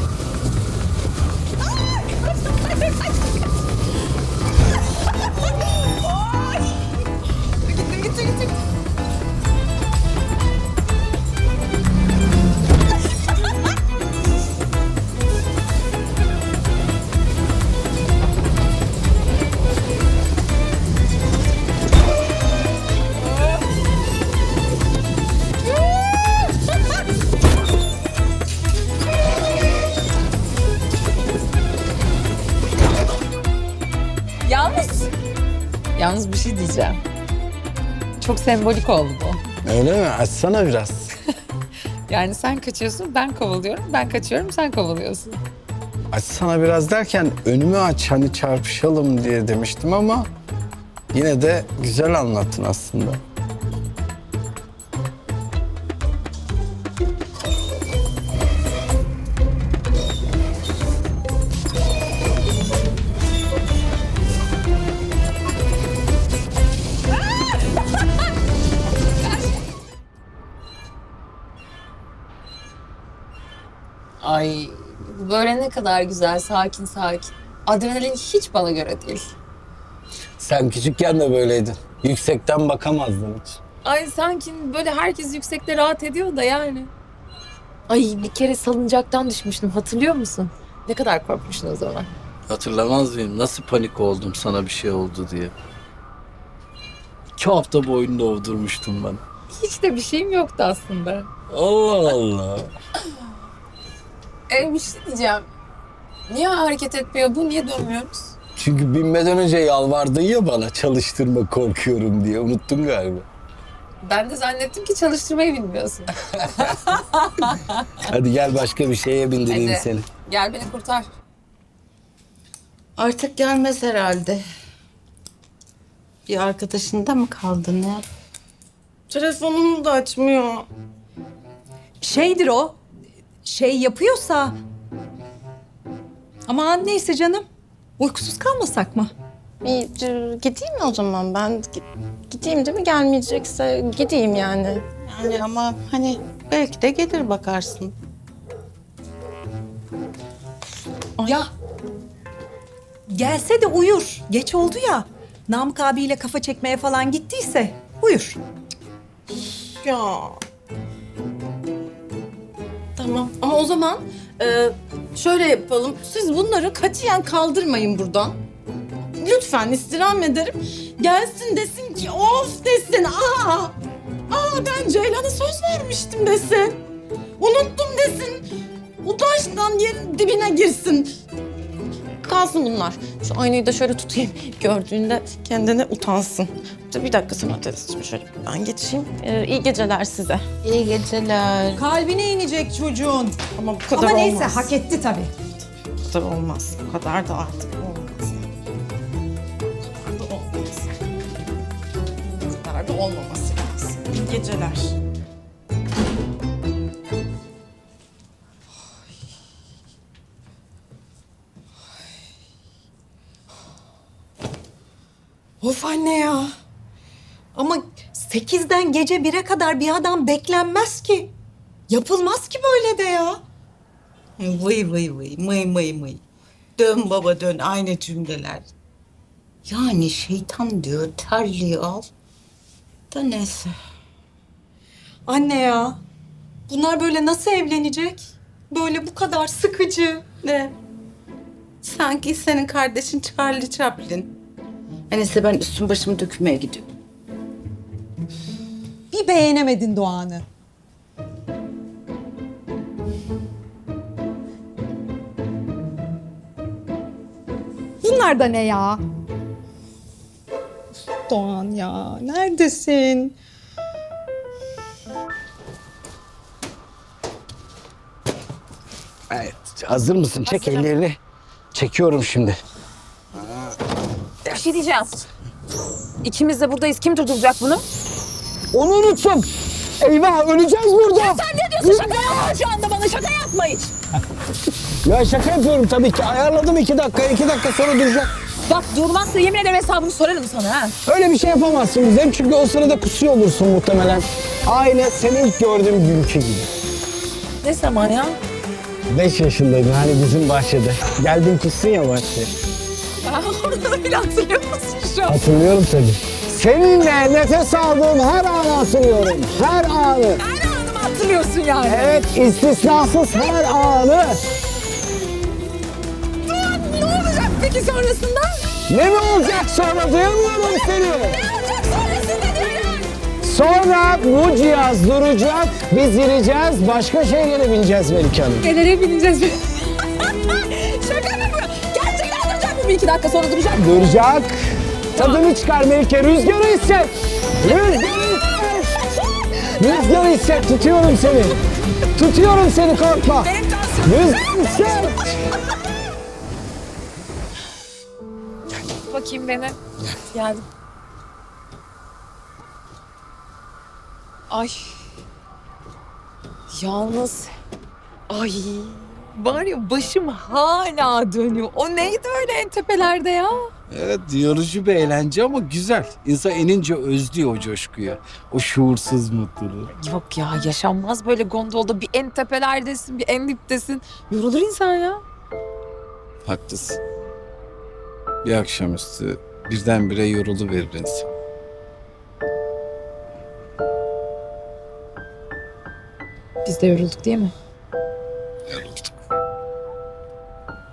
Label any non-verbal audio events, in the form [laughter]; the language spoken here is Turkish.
yalnız bir şey diyeceğim. Çok sembolik oldu bu. Öyle mi? Açsana biraz. [laughs] Yani sen kaçıyorsun, ben kovalıyorum. Ben kaçıyorum, sen kovalıyorsun. Açsana biraz derken önümü aç hani çarpışalım diye demiştim ama yine de güzel anlattın aslında. Ay, böyle ne kadar güzel, sakin sakin. Adrenalin hiç bana göre değil. Sen küçükken de böyleydin. Yüksekten bakamazdın hiç. Ay sanki böyle herkes yüksekte rahat ediyor da yani. Ay bir kere salıncaktan düşmüştüm hatırlıyor musun? Ne kadar korkmuştun o zaman. Hatırlamaz mıyım? Nasıl panik oldum sana bir şey oldu diye. İki hafta boyunca ovdurmuştum ben. Hiç de bir şeyim yoktu aslında. Allah Allah. E bir şey diyeceğim. Niye hareket etmiyor bu? Niye dönmüyoruz? Çünkü binmeden önce yalvardın ya bana çalıştırma korkuyorum diye. Unuttun galiba. Ben de zannettim ki çalıştırmayı bilmiyorsun. Hadi gel başka bir şeye bindireyim Hadi. seni. Gel beni kurtar. Artık gelmez herhalde. Bir arkadaşında mı kaldı ne? Telefonumu da açmıyor. Şeydir o. Şey yapıyorsa... Aman neyse canım. Uykusuz kalmasak mı? Bir c- gideyim mi o zaman ben? Gi- Gideyim değil mi? Gelmeyecekse gideyim yani. Yani ama hani belki de gelir bakarsın. Ya gelse de uyur. Geç oldu ya. Namık abiyle kafa çekmeye falan gittiyse uyur. Ya. Tamam ama o zaman e, şöyle yapalım. Siz bunları katiyen kaldırmayın buradan. Lütfen istirham ederim. Gelsin desin ki of desin. Aa, aa ben Ceylan'a söz vermiştim desin. Unuttum desin. Utançtan yerin dibine girsin. Kalsın bunlar. Şu aynayı da şöyle tutayım. [laughs] Gördüğünde kendine utansın. Dur bir dakika sana teyzeciğim şöyle ben geçeyim. Ee, iyi geceler size. İyi geceler. Kalbine inecek çocuğun. Ama bu kadar Ama olmaz. neyse hak etti tabii. Bu kadar olmaz. Bu kadar da artık olmaz. Bu kadar da olmaz. Bu kadar da olmaması lazım. İyi geceler. Of anne ya. Ama sekizden gece 1'e kadar bir adam beklenmez ki. Yapılmaz ki böyle de ya. Vıy vıy vıy, mıy mıy mıy. Dön baba dön, aynı cümleler. Yani şeytan diyor, terliği al. Da neyse. Anne ya. Bunlar böyle nasıl evlenecek? Böyle bu kadar sıkıcı. Ne? Sanki senin kardeşin Charlie Chaplin. Neyse ben üstüm başımı dökmeye gidiyorum. Bir beğenemedin Doğan'ı. Bunlar da ne ya? Doğan ya neredesin? Evet, hazır mısın? Çek ellerini. Çekiyorum şimdi. Şey diyeceğim. İkimiz de buradayız. Kim durduracak bunu? Onu unuttum. Eyvah öleceğiz burada. Sen ne diyorsun? Şaka yapma şu anda bana. Şaka yapma hiç. [laughs] Ya şaka yapıyorum tabii ki. Ayarladım iki dakika. iki dakika sonra duracak. Bak durmazsa yemin ederim hesabını sorarım sana ha. Öyle bir şey yapamazsın Bizem çünkü o sırada kusuyor olursun muhtemelen. Aynı seni ilk gördüğüm günkü gibi. Ne zaman ya? Beş yaşındaydın hani bizim bahçede. Geldin kussun ya bahçeye. Onu bile hatırlıyor musun şu an? Hatırlıyorum tabii. Seninle nefes aldığım her anı hatırlıyorum. Her anı. Her anımı hatırlıyorsun yani. Evet istisnasız her anı. Ne olacak peki sonrasında? Ne mi olacak sonra duyamıyorum seni. Ne olacak sonrasında diyorum. Sonra bu cihaz duracak, biz gireceğiz, başka şeylere bineceğiz Melike Hanım. Nelere bineceğiz? Bir iki dakika sonra duracak? Duracak. Tadını çıkar Melike, rüzgarı hisset. Rüzgarı hisset. Rüzgarı hisset, tutuyorum seni. Tutuyorum seni korkma. Rüzgarı hisset. Bakayım beni. Geldim. Ay. Yalnız. Ay. Var ya başım hala dönüyor. O neydi öyle en tepelerde ya? Evet yorucu bir eğlence ama güzel. İnsan enince özlüyor o coşkuyu. O şuursuz mutluluğu. Yok ya yaşanmaz böyle gondolda bir en tepelerdesin bir en diptesin. Yorulur insan ya. Haklısın. Bir akşamüstü birdenbire yorulu verir insan. Biz de yorulduk değil mi?